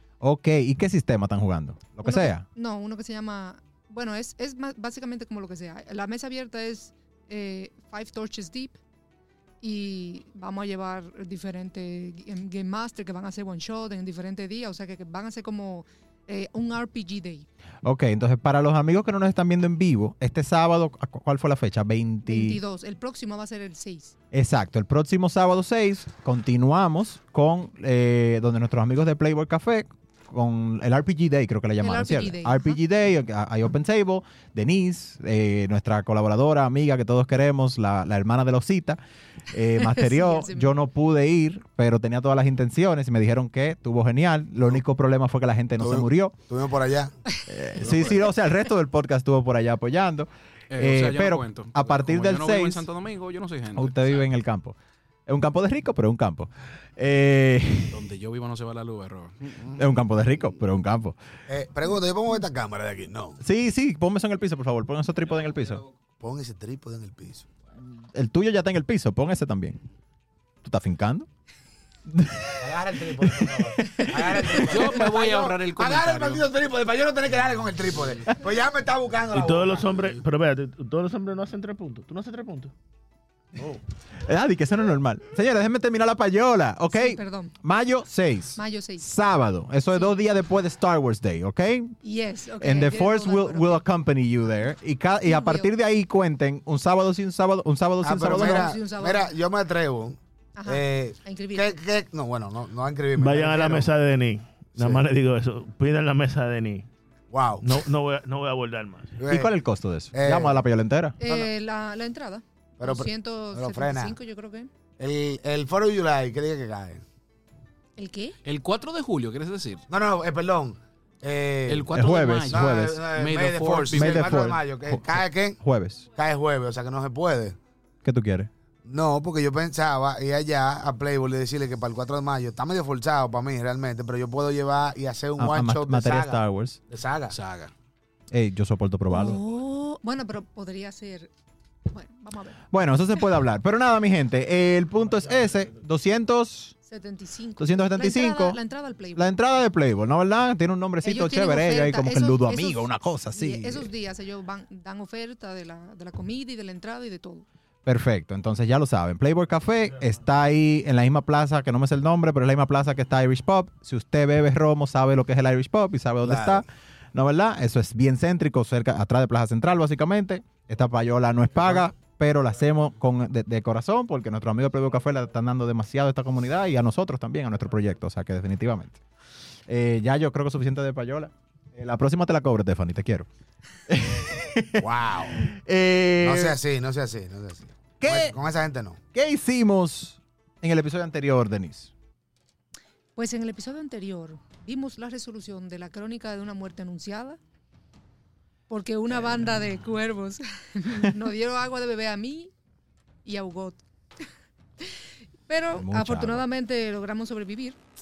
Ok, ¿y qué sistema están jugando? Lo que Uno que- sea. no, uno que se llama, bueno, es, es ma- básicamente como lo que sea. La mesa abierta es eh, Five Torches Deep y vamos a llevar diferentes Game Game Master que van a hacer one shot en diferentes días, o sea que, que van a ser como eh, un RPG Day. Ok, entonces para los amigos que no nos están viendo en vivo, este sábado, ¿a cu- ¿cuál fue la fecha? 20... 22, el próximo va a ser el 6. Exacto, el próximo sábado 6 continuamos con eh, donde nuestros amigos de Playboy Café con el RPG Day, creo que le llamaron, RPG ¿cierto? Day, RPG Day, a- hay Open Table, Denise, eh, nuestra colaboradora, amiga que todos queremos, la, la hermana de Losita, eh, masterió. así Yo no pude ir, pero tenía todas las intenciones y me dijeron que estuvo genial. Lo único problema fue que la gente no se Todo- murió. Estuvimos por allá. Eh, sí, sí, o sea, el resto del podcast estuvo por allá apoyando. Eh, o sea, yo no pero cuento. a partir Como del yo no vivo en 6, Santo Domingo, yo no soy gente. Usted vive en el campo. Es un campo de rico, pero es un campo. Eh, Donde yo vivo no se va la luz, error. Es un campo de rico, pero es un campo. Eh, pregunta, ¿yo pongo esta cámara de aquí? No. Sí, sí, ponme eso en el piso, por favor. Pon esos trípode en el piso. Pon ese trípode en el piso. El tuyo ya está en el piso, pon ese también. ¿Tú estás fincando? Agarra el trípode, por favor. Agarra el trípode. Yo me voy a ahorrar el Agarra el comentario. maldito trípode para yo no tener que darle con el trípode. Pues ya me está buscando la Y todos boca. los hombres, pero espérate, todos los hombres no hacen tres puntos. ¿Tú no haces tres puntos? Oh. Eh, Ah, di que eso no es normal. Señores, déjenme terminar la payola, ¿ok? Sí, perdón. Mayo 6. Mayo 6. Sábado. Eso es dos días después de Star Wars Day, ¿ok? Yes, ok. And the aquí force estamos de will, acuerdo. will accompany you there. Y, ca- y a Will. partir de ahí cuenten un sábado sin sábado, un sábado Ah, sin pero sábado. no. mira, Sí, un sábado. mira, yo me atrevo. Ajá, eh, a inscribir. ¿qué- qué? No, bueno, no, no a inscribirme. Vayan me a la refiero. mesa de Denis. Nada Sí. más le digo eso. Pidan la mesa de Denis. Wow. No, no, voy, a, no voy a abordar más. ¿Y cuál es el costo de eso? Eh. Llama a la payola entera. Eh, la, la entrada. Pero- 275, yo creo que. El, el 4 de July, ¿qué día que cae? ¿El qué? El 4 de julio, ¿quieres decir? No, no, eh, perdón. Eh, El 4 jueves. de no, mayo. no, jueves. no, May May the the fourth 4th, be sí, May el the 4 de fourth. mayo. que ¿Cae qué? Jueves. Cae jueves, o sea que no se puede. ¿Qué tú quieres? No, porque yo pensaba ir allá a Playboy y decirle que para el 4 de mayo está medio forzado para mí realmente, pero yo puedo llevar y hacer un A- a one Ah, ma- shot de materia saga. Star Wars. De saga. Saga. Ey, yo soporto probarlo. Oh, bueno, pero podría ser. Bueno, vamos a ver. Bueno, eso se puede hablar. Pero nada, mi gente, el punto es ese, 200, 75. La 275. entrada, la entrada al Playboy. La entrada de Playboy, ¿no verdad? Tiene un nombrecito Ellos tienen chévere, ahí oferta, como que el esos- Ludo esos Amigo, una cosa así. di- Esos días ellos van, dan oferta de la, de la comida y de la entrada y de todo. Perfecto, entonces ya lo saben. Playboy Café está ahí en la misma plaza, que no me sé el nombre, pero es la misma plaza que está Irish Pop. Si usted bebe romo, sabe lo que es el Irish Pop y sabe dónde Claro. está. ¿No verdad? Eso es bien céntrico, cerca, atrás de Plaza Central, básicamente. Esta payola no es paga, pero la hacemos con, de, de corazón porque nuestros amigos de Playboy Café le están dando demasiado a esta comunidad y a nosotros también, a nuestro proyecto. O sea que definitivamente. Eh, ya yo creo que es suficiente de payola. Eh, la próxima te la cobro, Stephanie, te quiero. Wow. Eh, No sea así, no sea así, no sea así. ¿Qué? Con es- Con esa gente no. ¿Qué hicimos en el episodio anterior, Denise? Pues en el episodio anterior vimos la resolución de la crónica de una muerte anunciada. Porque una banda de cuervos nos dieron agua de bebé a mí y a Hugot. Pero Mucha afortunadamente logramos sobrevivir.